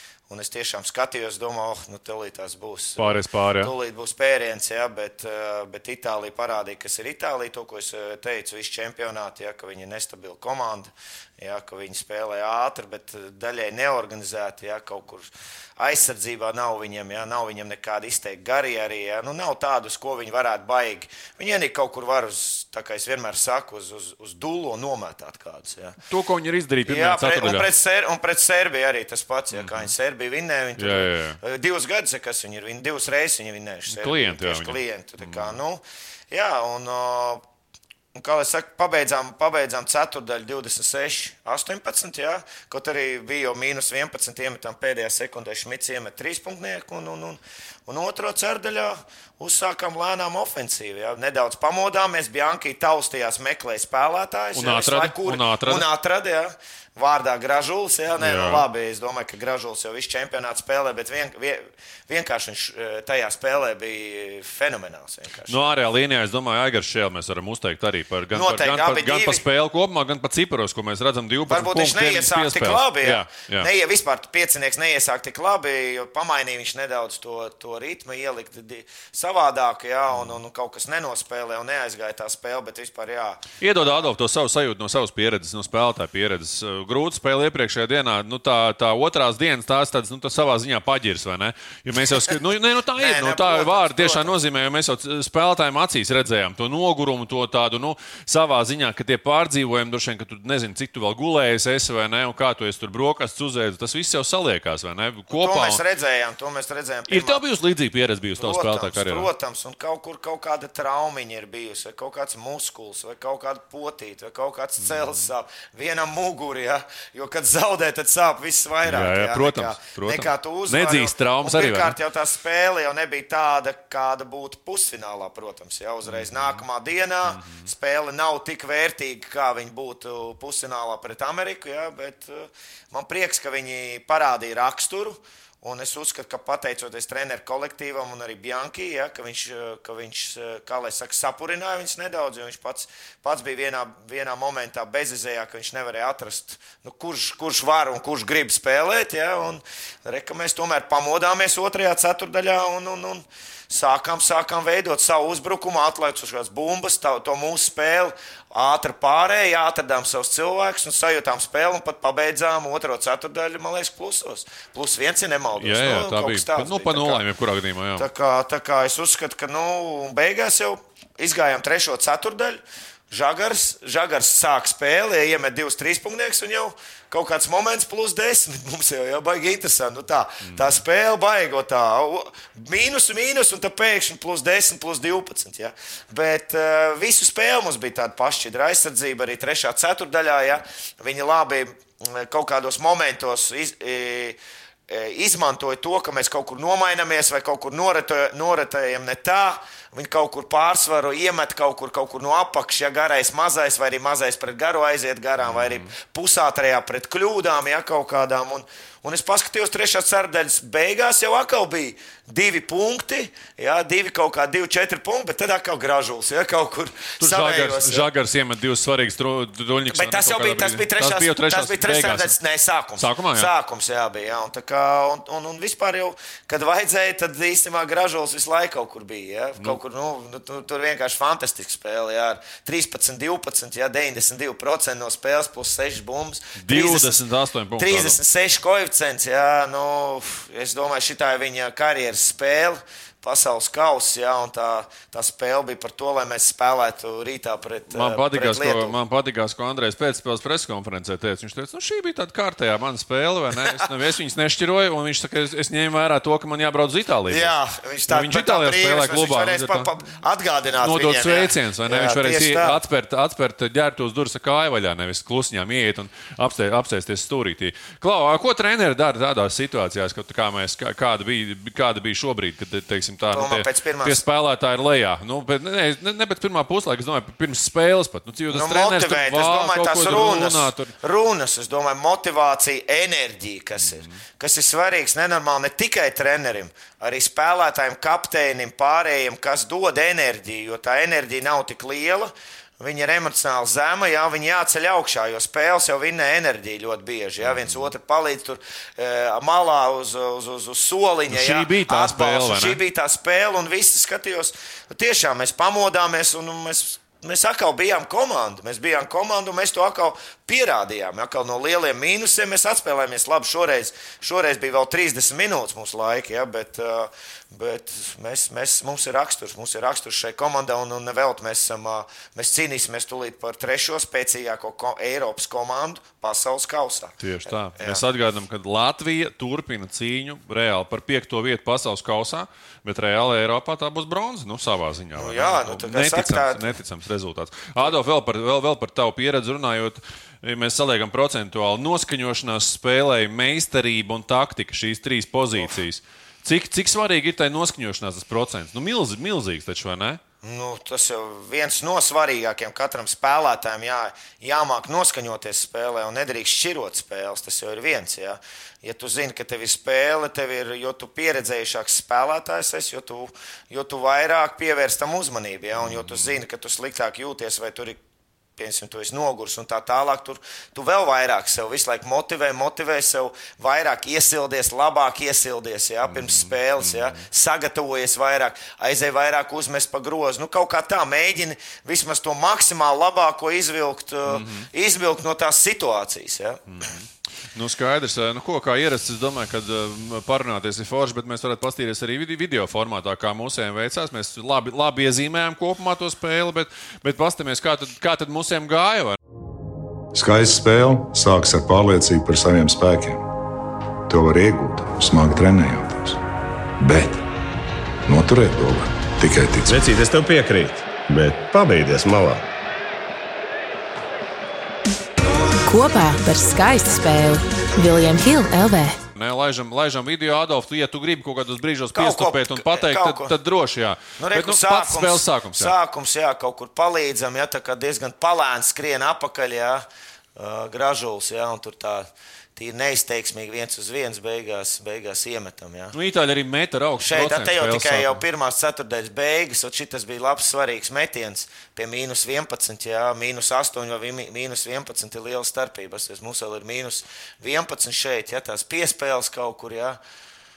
Un es tiešām skatījos, domāju, oh, nu, tūlīt tas būs. Pārējais pārējais. Tūlīt būs pēriens, jā, bet, eh, bet Itālija parādīja, kas ir Itālija. To, ko es eh, teicu, visu čempionātu, jā, ka viņi ir nestabila komanda, jā, ka viņi spēlē ātri, bet eh, daļai neorganizēti, jā, kaut kur aizsardzībā nav viņiem, jā, nav viņiem nekāda izteikta garīgi. Nu, nav tādus, ko viņi varētu baigi. Viņi arī kaut kur var uz, tā kā es vienmēr saku, uz, uz, uz dūlo nomētāt kādus. Jā. To, ko viņi ir izdarījuši. Jā, pret, un, pret Ser, un pret Serbiju arī tas pats. Jā, mm -hmm. kā viņi Serbiju vinnēja, viņi tur jā, jā, jā. divus gadus, kas viņi ir, viņi, divas reizes viņi vinnējuši. Klienti, jā. Klienti, tā kā, nu, jā, un, Un, kā jau teicu, pabeidzām, pabeidzām ceturdaļu 26, 18. Jā, kaut arī bija jau mīnus 11, iemetām pēdējā sekundē, Šmits iemet 3 punktnieku. Un, un, un, un otro ceturdaļā uzsākām lēnām ofensīvu. Jā. Nedaudz pamodāmies, Bjankī taustījās, meklēja spēlētājus. Un atrada. Un atrada. Un atrada jā vārdā Gražulis. Jā, nē, jā. Nu, labi, es domāju, ka Gražulis jau visu čempionātu spēlē, bet vien, vien, vienkārši viņš e, tajā spēlē bija fenomenāls. Vienkārši. No ārējā līnijā, es domāju, Aigars Šēl mēs varam uzteikt arī par gan, Noteikti, par, gan, par, gan par spēli kopumā, gan par ciparos, ko mēs redzam 12. Varbūt viņš neiesāk tik labi. Jā, jā. Neie, vispār piecinieks neiesāk tik labi, jo pamainīja viņš nedaudz to, to ritmu, ielikt savādāk, jā, un, un kaut kas nenospēlē un neaizgāja tā spēle, bet vispār jā. Iedod Adolf to savu sajūtu no savas pieredzes, no spēlētāja pieredzes grūta spēle iepriekšējā dienā. Nu, tā, tā otrās dienas tās tādas, nu, tā savā ziņā paģirs, vai ne? Jo mēs jau nu, ne, nu, tā ir. Nē, nu, tā ir vārda tiešām nozīmē, jo mēs jau spēlētājiem acīs redzējām to nogurumu, to tādu, nu, savā ziņā, ka tie pārdzīvojumi, droši vien, ka tu nezini, cik tu vēl gulējies, esi vai ne, un kā tu esi tur brokastis uzēdis. Tas viss jau saliekās, vai ne? Kopā. To mēs redzējām, to mēs redzējām. Pirmā... Ir tev bijusi līdzīga pieredze bijusi tavā spēlētājā karjerā? Protams, un kaut kur kaut kāda traumiņa ir bijusi, vai kaut kāds muskulis, vai kaut kāda potīte, vai kaut kāds cels sāp. Vienam mugurī, ja? Jo, kad zaudē, tad sāp viss vairāk. Jā, jā, jā, protams, nekā, protams. nekā tu uzvari. Nedzīst traumas arī. Pirmkārt, jau tā spēle jau nebija tāda, kāda būtu pusfinālā, protams. Jā, uzreiz mm nākamā dienā mm -hmm. Spēle nav tik vērtīga, kā viņa būtu pusfinālā pret Ameriku. Jā, bet uh, man prieks, ka viņi parādīja raksturu. Un es uzskatu, ka pateicoties treneru kolektīvam un arī Bjankī, ja, ka viņš, ka viņš kā lai saka, sapurināja viņus nedaudz, jo viņš pats, pats bija vienā, vienā momentā bezizējā, ka viņš nevarēja atrast, nu, kurš, kurš var un kurš grib spēlēt. Ja, un, re, mēs tomēr pamodāmies otrajā ceturdaļā un, un, un sākām, sākām veidot savu uzbrukumu, atlaicušās bumbas, tā, to mūsu spēli ātri pārējām, atradām savus cilvēkus un sajūtām spēli un pat pabeidzām otro ceturdaļu, man liekas, plusos. Plus viens ir nemaldos. Jā, jā, nu, tā bija. Tāds nu, pa nulēm, jebkurā gadījumā. Jā. Tā kā, tā kā es uzskatu, ka, nu, beigās jau izgājām trešo ceturdaļu. Žagars, Žagars sāk spēli, iemet divus trīspunktus, un jau kaut kāds moments plus desmit. Mums jau ir baigi interesanti. Nu tā, tā spēle baigo tā, mīnus, mīnus, un tā pēkšņi plus desmit, plus divpadsmit. Ja? Bet uh, visu spēli mums bija tāda pašķidra aizsardzība arī trešā ceturdaļā. Ja? Viņi labi kaut kādos momentos. Iz, i, izmantoja to, ka mēs kaut kur nomainamies vai kaut kur noretējam ne tā. Viņi kaut kur pārsvaru iemet kaut kur, kaut kur no apakšas, ja garais mazais, vai arī mazais pret garu aiziet garām, vai arī pusātrajā pret kļūdām, ja kaut kādām. Un, Un es paskatījos, trešā sārdaļas beigās jau atkal bija divi punkti, jā, divi kaut kā, divi, četri punkti, bet tad atkal gražulis, ja kaut kur savējos. Žagars, iemet divus svarīgus druļņus. Bet tas jau bija, tas bija trešās, tas bija trešās, tas bija trešās sārdaļas, nē, sākums. Sākumā, jā. Sākums, jā, bija, jā. Un, tā kā, un, un, un vispār jau, kad vajadzēja, tad īstenībā gražulis visu laiku kaut kur bija, jā. Kaut nu. kur, nu, nu, tur, vienkārši fantastiski spēle, jā. 13, 12, jā, 92% no spēles plus 6 bumbas. 28 punkti. 36 koeficients koeficients. Jā, nu, es domāju, šī ir viņa karjeras spēle pasaules kausa, ja, un tā, tā spēle bija par to, lai mēs spēlētu rītā pret Man patīkās, pret Lietuvu. ko, man patīkās, ko Andrejs pēcspēles preskonferencē teica. Viņš teica, nu, šī bija tāda kārtējā mana spēle, vai ne? Es, ne, es viņas nešķiroju, un viņš saka, es, es ņēmu vērā to, ka man jābrauc uz Itāliju. Jā, viņš tā, nu, viņš Itālijā spēlē klubā. Viņš pa, pa, atgādināt nodot viņiem, sveiciens, vai ne? Jā, viņš varēs atspērt, atspērt ģērbtos durvis ar kāju vaļā, nevis klusiņām ieiet un apstē, apsēsties stūrītī. Klau, ko treneri dara tādās situācijās, kad, kā mēs, kā, kāda, bija, kāda bija šobrīd, kad, teiksim, tā, nu, tie, pirmās... Tie spēlētāji ir lejā. Nu, bet, ne, ne, ne pēc pirmā puslaika, es domāju, pirms spēles pat. Nu, tas nu, treneris motivēt, tur es domāju, tās runas, runā, tur... runas, es domāju, motivācija, enerģija, kas ir. Mm. Kas ir svarīgs nenormāli ne tikai trenerim, arī spēlētājiem, kapteinim, pārējiem, kas dod enerģiju, jo tā enerģija nav tik liela. Viņa ir emocionāli zema, jā, viņa jāceļ augšā, jo spēles jau vinnē enerģiju ļoti bieži. Jā, viens otru palīdz tur e, malā uz, uz, uz, uz soliņa. Nu, šī jā, bija tā atbalstu, spēle. Šī bija tā spēle, un visi skatījās. Tiešām mēs pamodāmies un mēs Mēs atkal bijām komanda. Mēs bijām komanda, un mēs to atkal pierādījām. Atkal no lieliem mīnusiem mēs atspēlējāmies labi. Šoreiz, šoreiz bija vēl 30 minūtes mūsu laika, ja, bet, uh, bet mēs, mēs, mums ir raksturs. Mums ir raksturs šai komandai, un, un vēl mēs, esam, uh, mēs cīnīsimies tūlīt par trešo spēcīgāko ko, Eiropas komandu pasaules kausā. Tieši tā. Jā. Mēs atgādinām, ka Latvija turpina cīņu reāli par piekto vietu pasaules kausā. Bet reāli Eiropā tā būs bronza. Nu, savā ziņā. Nu, jā, nu, neticams, tā... neticams rezultāts. Ādolf, vēl par, vēl, vēl par tavu pieredzi runājot. Ja mēs saliekam procentuāli noskaņošanās, spēlēju meistarību un taktiku šīs trīs pozīcijas. Cik, cik svarīgi ir tai noskaņošanās tas procents? Nu, milz, milzīgs taču, vai ne? Nu, tas jau viens no svarīgākajiem. Katram spēlētājam jā, jāmāk noskaņoties spēlē un nedrīkst šķirot spēles. Tas jau ir viens. Jā. Ja tu zini, ka tev ir spēle, tev ir, jo tu pieredzējušāks spēlētājs esi, jo tu, jo tu vairāk pievērst tam uzmanību. Jā, un jo tu zini, ka tu sliktāk jūties vai tur ir piemēram, tu esi noguris un tā tālāk. Tur tu vēl vairāk sev visu laiku motivē, motivē sev vairāk iesildies, labāk iesildies, jā, pirms spēles, jā, sagatavojies vairāk, aizēj vairāk uzmest pa grozu. Nu, kaut kā tā mēģini vismaz to maksimāli labāko izvilkt, mm -hmm. izvilkt no tās situācijas. Jā. Mm -hmm. Nu, skaidrs, eh, nu, ko kā ierasts. Es domāju, ka uh, parunāties ir forši, bet mēs varētu paskatīties arī video formātā, kā mūsiem veicās. Mēs labi, labi iezīmējām kopumā to spēli, bet, bet paskatīsimies, kā tad, kā tad mūsiem gāja. Var? Skaista spēle sākas ar pārliecību par saviem spēkiem. To var iegūt, smagi trenējoties. Bet noturēt to var tikai ticēt. Vecīt, es tev piekrītu, bet pabeigties malā. Kopā par skaistu spēli Viljams Hilde LV. Ne, laižam, laižam video, Adolf, ja tu gribi kaut kādos brīžos piestupēt un pateikt, tad, tad droši jā. Nu, re, Bet, nu, sākums, spēles sākums. Jā. Sākums, jā, kaut kur palīdzam, ja tā kā diezgan palēns skrien apakaļ, jā, uh, gražuls, jā, un tur tā tīri neizteiksmīgi viens uz viens beigās, beigās iemetam. Jā. Nu, Itāļi arī met ar augstu. Šeit te jau tikai sākuma. jau pirmās ceturtdaļas beigas, un šis bija labs, svarīgs metiens pie mīnus 11, jā, mīnus 8 vai mīnus 11 ir liela starpība. Mums vēl ir mīnus 11 šeit, ja tās piespēles kaut kur. Jā.